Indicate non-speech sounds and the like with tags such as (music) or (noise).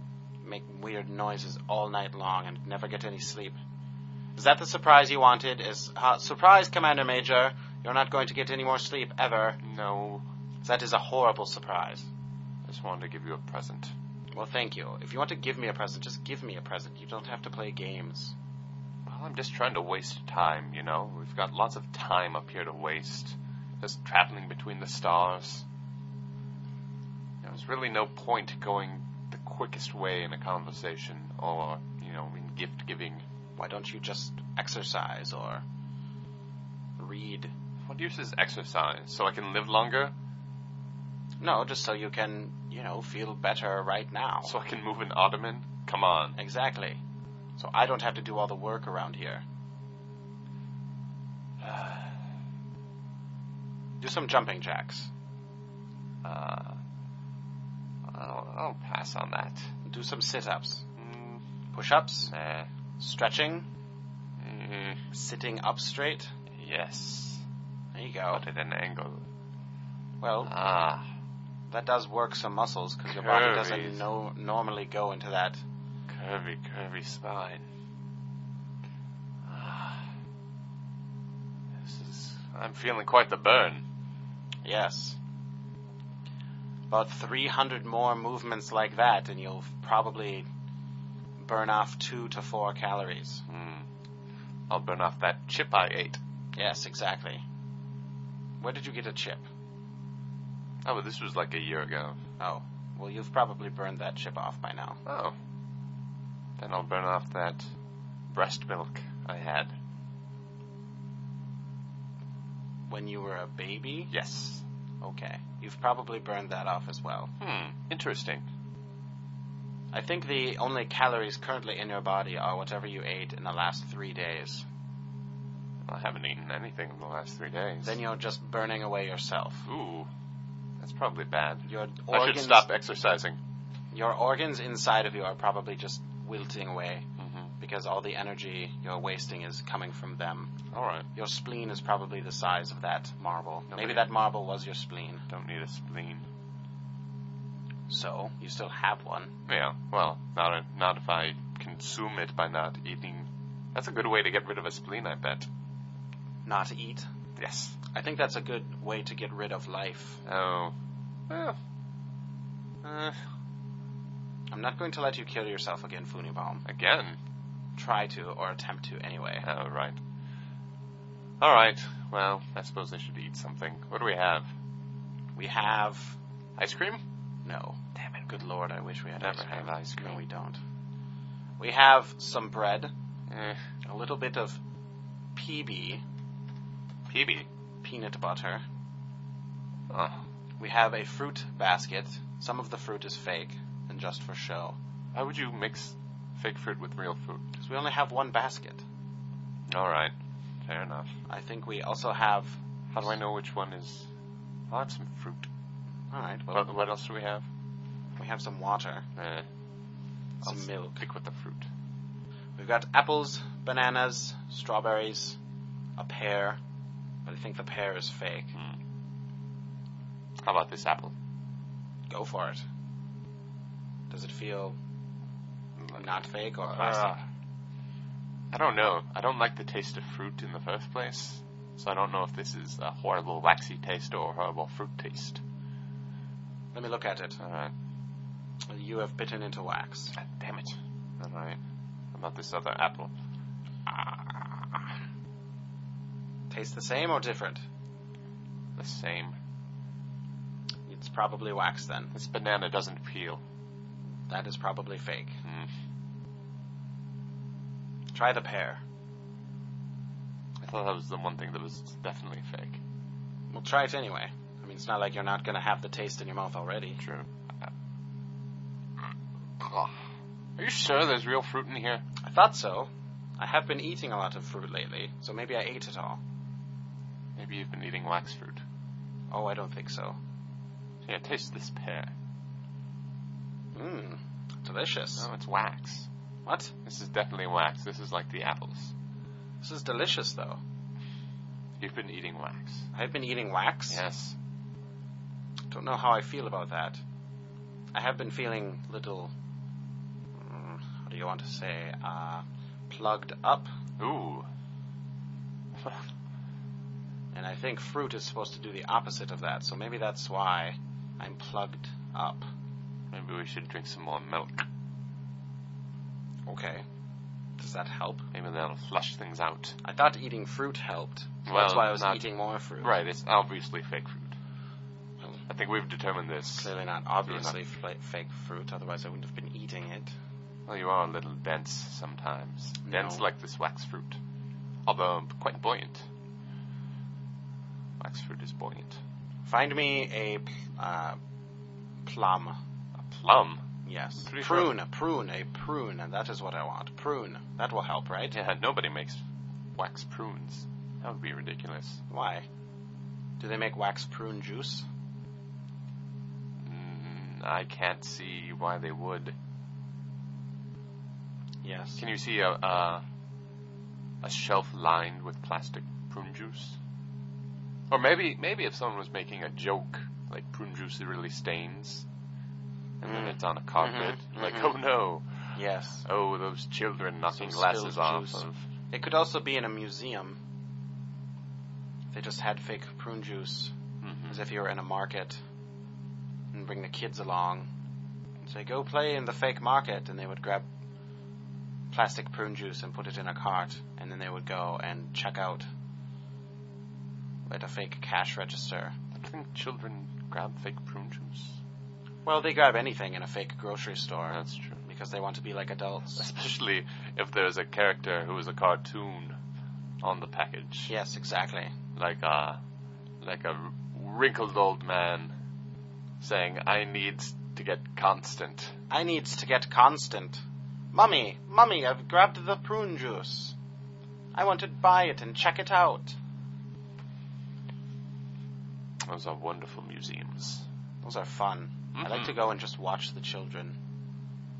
make weird noises all night long and never get any sleep. Is that the surprise you wanted? Is uh, surprise, Commander Major? You're not going to get any more sleep ever. No. That is a horrible surprise. I just wanted to give you a present. Well, thank you. If you want to give me a present, just give me a present. You don't have to play games. Well, I'm just trying to waste time, you know? We've got lots of time up here to waste. Just traveling between the stars. There's really no point going the quickest way in a conversation or, you know, in gift giving. Why don't you just exercise or read? What use is exercise? So I can live longer? No, just so you can, you know, feel better right now. So I can move an ottoman? Come on. Exactly. So I don't have to do all the work around here. Uh, Do some jumping jacks. Uh, I'll, I'll pass on that. Do some sit ups, Mm, eh, push ups, nah. stretching, Mm, sitting up straight. yes. There you go. Out at an angle. Well, Ah. that does work some muscles because your body Curvies. doesn't no- normally go into that. Curvy, curvy spine. Ah. This is. I'm feeling quite the burn. Yes. About 300 more movements like that, and you'll probably burn off two to four calories. Hmm. I'll burn off that chip I ate. Yes, exactly. Where did you get a chip? Oh, but this was like a year ago. Oh, well, you've probably burned that chip off by now. Oh. Then I'll burn off that breast milk I had. When you were a baby? Yes. Okay. You've probably burned that off as well. Hmm. Interesting. I think the only calories currently in your body are whatever you ate in the last three days. I haven't eaten anything in the last three days. Then you're just burning away yourself. Ooh, that's probably bad. Your I should organs, stop exercising. Your organs inside of you are probably just wilting away Mm-hmm. because all the energy you're wasting is coming from them. All right, Your spleen is probably the size of that marble. Nobody- Maybe that marble was your spleen. don't need a spleen. So you still have one. Yeah, well, not if, not if I consume it by not eating. That's a good way to get rid of a spleen, I bet. Not eat. Yes. I think that's a good way to get rid of life. Oh. Eh. Eh, I'm not going to let you kill yourself again, Funibaum. again. Try to, or attempt to anyway. Oh, right. All right. Well, I suppose I should eat something. What do we have? We have Ice cream? no. Damn it! Good lord, I wish we had Never ice cream. have ice No, cream. we don't. We have some bread, Eh, a little bit of PB PB. peanut butter. Oh, We have a fruit basket. Some of the fruit is fake and just for show, why would you mix fake fruit with real fruit? because we only have one basket. All right. Fair enough. I think we also have. How do I know which one is? I'll have some fruit. All right. Well, What, what else do we have? we have some water, Eh, I'll some milk. Pick with the fruit. We've got apples, bananas, strawberries, a pear, but I think the pear is fake. How about this apple? Go for it. Does it feel not fake or plastic? Ah. I don't know. I don't like the taste of fruit in the first place, so I don't know if this is a horrible waxy taste or a horrible fruit taste. Let me look at it. All right. You have bitten into wax. God damn it. All right. How about this other apple? Tastes the same or different? The same. It's probably wax then. This banana doesn't peel. That is probably fake. Hmm. Try the pear. I thought that was the one thing that was definitely fake. Well, try it anyway. I mean, it's not like you're not gonna have the taste in your mouth already. True. Uh, Are you sure there's real fruit in here? I thought so. I have been eating a lot of fruit lately, so maybe I ate it all. Maybe you've been eating wax fruit. Oh, I don't think so. Here, taste this pear. Mmm, delicious. Oh, it's wax. What? This is definitely wax. This is like the apples. This is delicious, though. You've been eating wax. I've been eating wax. Yes. Don't know how I feel about that. I have been feeling little. mm, How do you want to say? Uh, plugged up. Ooh. And I think fruit is supposed to do the opposite of that, so maybe that's why I'm plugged up. Maybe we should drink some more milk. Okay. Does that help? Maybe that'll flush things out. I thought eating fruit helped. So Well, that's why I was not- eating more fruit. Right, it's obviously fake fruit. Well, I think we've determined this. Clearly not obviously fla fake fruit, otherwise I wouldn't have been eating it. Well, you are a little dense sometimes. Dense No. like this wax fruit. Although quite buoyant. Wax fruit is buoyant. Find me a pl- uh, plum. A plum? Yes. Pretty prune, prune, a prune, and that is what I want. Prune. That will help, right? Yeah, nobody makes wax prunes. That would be ridiculous. Why? Do they make wax prune juice? Mm, I can't see why they would. Yes. Can you see a, a a shelf lined with plastic prune juice? Or maybe maybe if someone was making a joke, like prune juice really stains, and then Mm. it's on a carpet, Mhm, like mhm. oh no, Yes. oh those children knocking Some glasses spilled off juice. of. It could also be in a museum. They just had fake prune juice, Mhm. as if you were in a market, and bring the kids along. And say, go play in the fake market, and they would grab plastic prune juice and put it in a cart, and then they would go and check out at a fake cash register. I don't think children grab fake prune juice. Well, they grab anything in a fake grocery store That's true. (laughs) because they want to be like adults. Especially if there's a character who is a cartoon on the package. Yes, exactly. like a like a wrinkled old man saying, "I need to get constant." I needs to get constant. Mummy, mummy, I've grabbed the prune juice. I want to buy it and check it out. Those are wonderful museums. Those are fun. I like to go and just watch the children